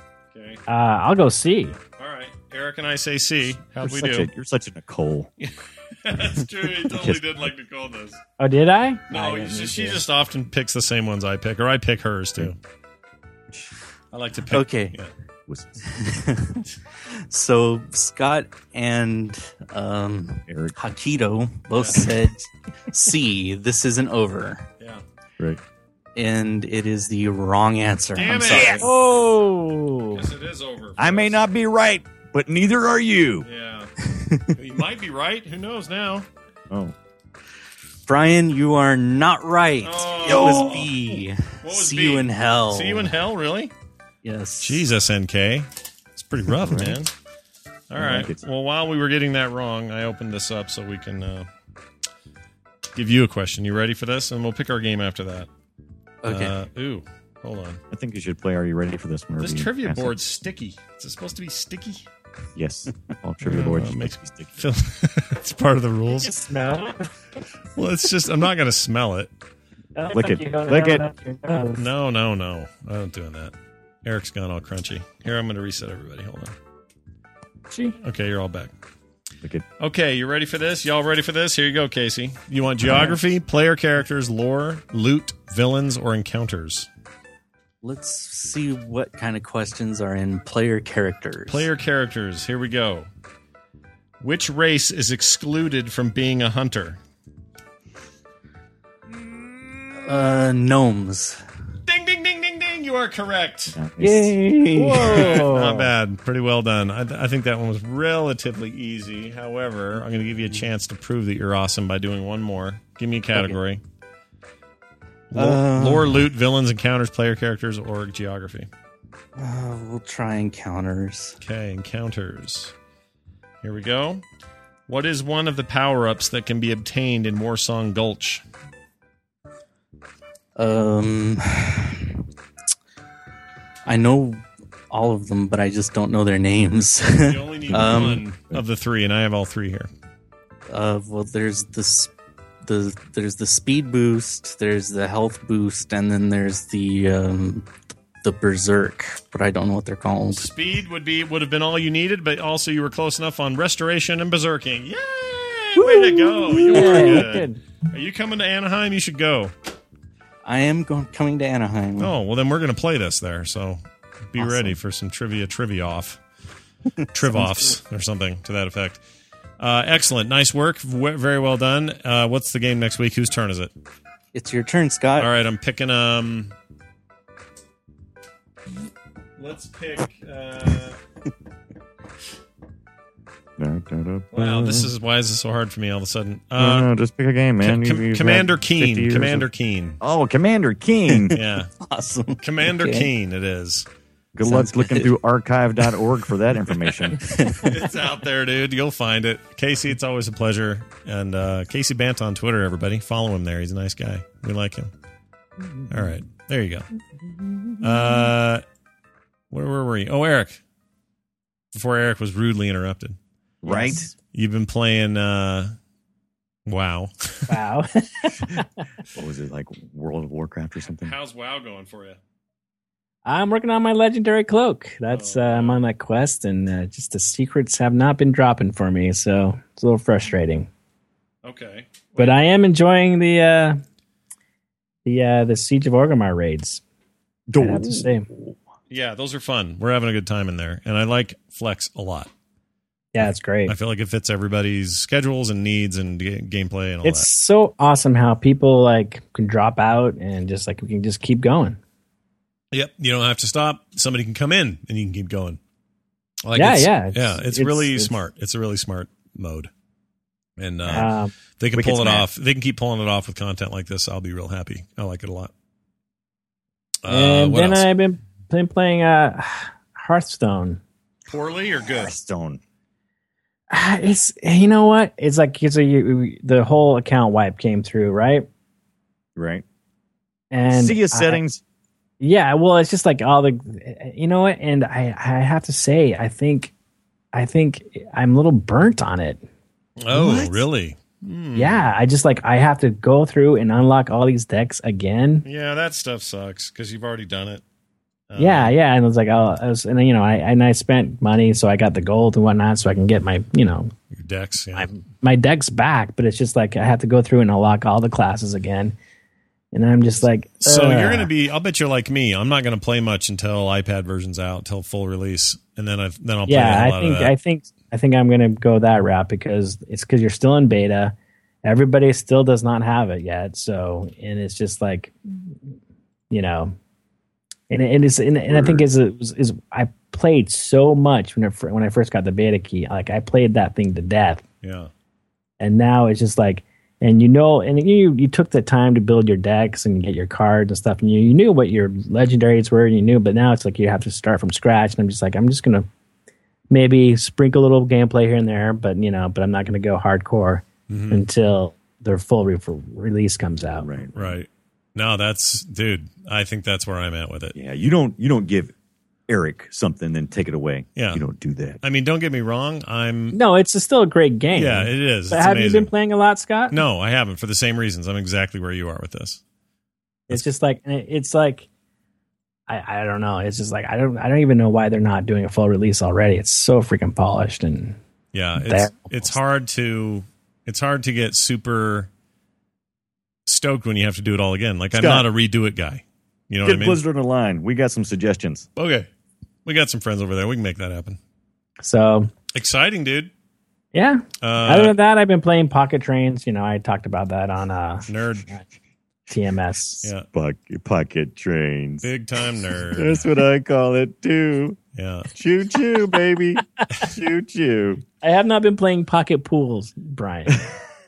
Okay. Uh, I'll go see. All right. Eric and I say C. How'd we You're such do? A, you're such a Nicole. That's true. He totally did like Nicole does. Oh, did I? No, I you didn't just, she need to. just often picks the same ones I pick, or I pick hers too. I like to pick. Okay. yeah. Was so Scott and um, Eric Hakito both said, "See, this isn't over," Yeah. right? and it is the wrong answer. Damn I'm it. sorry. Yes. Oh, Yes, it is over. I may not be right, but neither are you. Yeah. you might be right. Who knows now? Oh, Brian, you are not right. Oh. It was B. What was See B? you in hell. See you in hell, really? Yes. Jesus, NK. It's pretty rough, man. All I right. like it. Well, while we were getting that wrong, I opened this up so we can uh, give you a question. You ready for this? And we'll pick our game after that. Okay. Uh, ooh, hold on. I think you should play. Are you ready for this? whenever This you trivia pass it. board's sticky. Is it supposed to be sticky? Yes, all trivia Uh, boards makes- makes me sticky. Phil, it's part of the rules. smell. Well, it's just I'm not going to smell it. Lick it. Lick it. Oh, No, no, no. I'm not doing that. Eric's gone all crunchy. Here, I'm going to reset everybody. Hold on. Okay, you're all back. Look at Okay, you ready for this? Y'all ready for this? Here you go, Casey. You want geography, player characters, lore, loot, villains, or encounters? Let's see what kind of questions are in player characters. Player characters. Here we go. Which race is excluded from being a hunter? uh, gnomes. Ding, ding, ding, ding, ding. You are correct. that. Yay! Oh. Not bad. Pretty well done. I, I think that one was relatively easy. However, I'm going to give you a chance to prove that you're awesome by doing one more. Give me a category. Lore, Um, lore, loot, villains, encounters, player characters, or geography. Uh, we'll try encounters. Okay, encounters. Here we go. What is one of the power ups that can be obtained in Warsong Gulch? Um, I know all of them, but I just don't know their names. You only need Um, one of the three, and I have all three here. uh, well, there's this. The, there's the speed boost, there's the health boost, and then there's the um, the berserk, but I don't know what they're called. Speed would be would have been all you needed, but also you were close enough on restoration and berserking. Yay! Way to go! Oh, You are Yeah, good. Are you coming to Anaheim? You should go. I am going coming to Anaheim. Oh well, then we're gonna play this there. So be Awesome. ready for some trivia, trivia off, triv offs or something to that effect. Uh, excellent, nice work, w- very well done. Uh, what's the game next week? Whose turn is it? It's your turn, Scott. All right, I'm picking. Um, let's pick. Uh, wow, this is why is this so hard for me all of a sudden? no, Uh, no, just pick a game, man. Com- You- you've Commander had 50 Keen, years Commander of- Keen. oh, Commander Keen. Good Yeah, Awesome. Commander Okay. Keen. It is. Sounds luck looking good. through archive.org for that information. it's out there, dude. You'll find it. Casey, it's always a pleasure. And uh, Casey Bant on Twitter, everybody. Follow him there. He's a nice guy. We like him. All right. There you go. Uh, where, where were you? Oh, Eric. Before Eric was rudely interrupted. right? You've been playing uh, WoW. Wow. What was it, like World of Warcraft or something? How's WoW going for you? I'm working on my legendary cloak. That's Oh, uh, I'm on that quest, and uh, just the secrets have not been dropping for me, so it's a little frustrating. Okay. But I am enjoying the uh, the uh, the Siege of Orgrimmar raids. I have to say, Yeah, those are fun. We're having a good time in there. And I like Flex a lot. yeah, it's great. I feel like it fits everybody's schedules and needs and ga- gameplay and all It's so awesome how people like can drop out and just like we can just keep going. that. Yep. You don't have to stop. Somebody can come in and you can keep going. I Like Yeah, it's- yeah, it's- yeah. It's, it's- really it's- smart. It's a really smart mode. And uh, Um, they can Wicked pull it smart. off. They can keep pulling it off with content like this. I'll be real happy. I like it a lot. Uh, and what then else? I've been been playing uh, Hearthstone. poorly or good? Hearthstone. Ah, it's you know what it's like it's a you, the whole account wipe came through right Right. and See I- you settings. yeah well it's just like all the you know what and i i have to say i think i think i'm a little burnt on it Oh, What? really? Hmm. yeah i just like i have to go through and unlock all these decks again Hmm. Yeah, that stuff sucks because you've already done it. Uh, yeah, yeah. And I was like, oh, I was, and then, you know, I and I spent money, so I got the gold and whatnot, so I can get my, you know, Your decks. Yeah. my my deck's back. But it's just like I have to go through and unlock all the classes again, and I'm just like, So ugh. you're going to be. I'll bet you're like me. I'm not going to play much until iPad version's out, until full release, and then I then I'll play yeah. a I lot think of that. I think I think I'm gonna go that route because it's because you're still in beta. Everybody still does not have it yet, so and it's just like, you know, and it, it is and, and I think is is is I played so much when it, fir- when I first got the beta key, like I played that thing to death. yeah, and now it's just like and you know and you you took the time to build your decks and get your cards and stuff and you, you knew what your legendaries were and you knew but now it's like you have to start from scratch and i'm just like i'm just gonna maybe sprinkle a little gameplay here and there but you know but i'm not gonna go hardcore Mm-hmm. until their full re- release comes out Right. right. No, that's dude. I think that's where I'm at with it. Yeah. You don't. You don't give Eric something then take it away. Yeah. You don't do that. I mean, don't get me wrong. I'm. no it's still a great game Yeah, it is. but It's have you amazing. been playing a lot scott No, I haven't for the same reasons. I'm exactly where you are with this. It's just like and it- it's like I, I don't know. It's just like I don't I don't even know why they're not doing a full release already. It's so freaking polished and Yeah, it's That- it's hard to it's hard to get super stoked when you have to do it all again. Like I'm Scott. not a redo it guy. You know Get what I mean? Blizzard on the line. We got some suggestions. Okay, we got some friends over there. We can make that happen. so Exciting, dude. yeah. Uh, Other than that, I've been playing Pocket Trains. You know, I talked about that on uh, nerd. TMS. Yeah, Pocket, pocket trains. big time nerd. That's what I call it too. Yeah. Choo choo, baby. choo choo. I have not been playing Pocket Pools, Brian.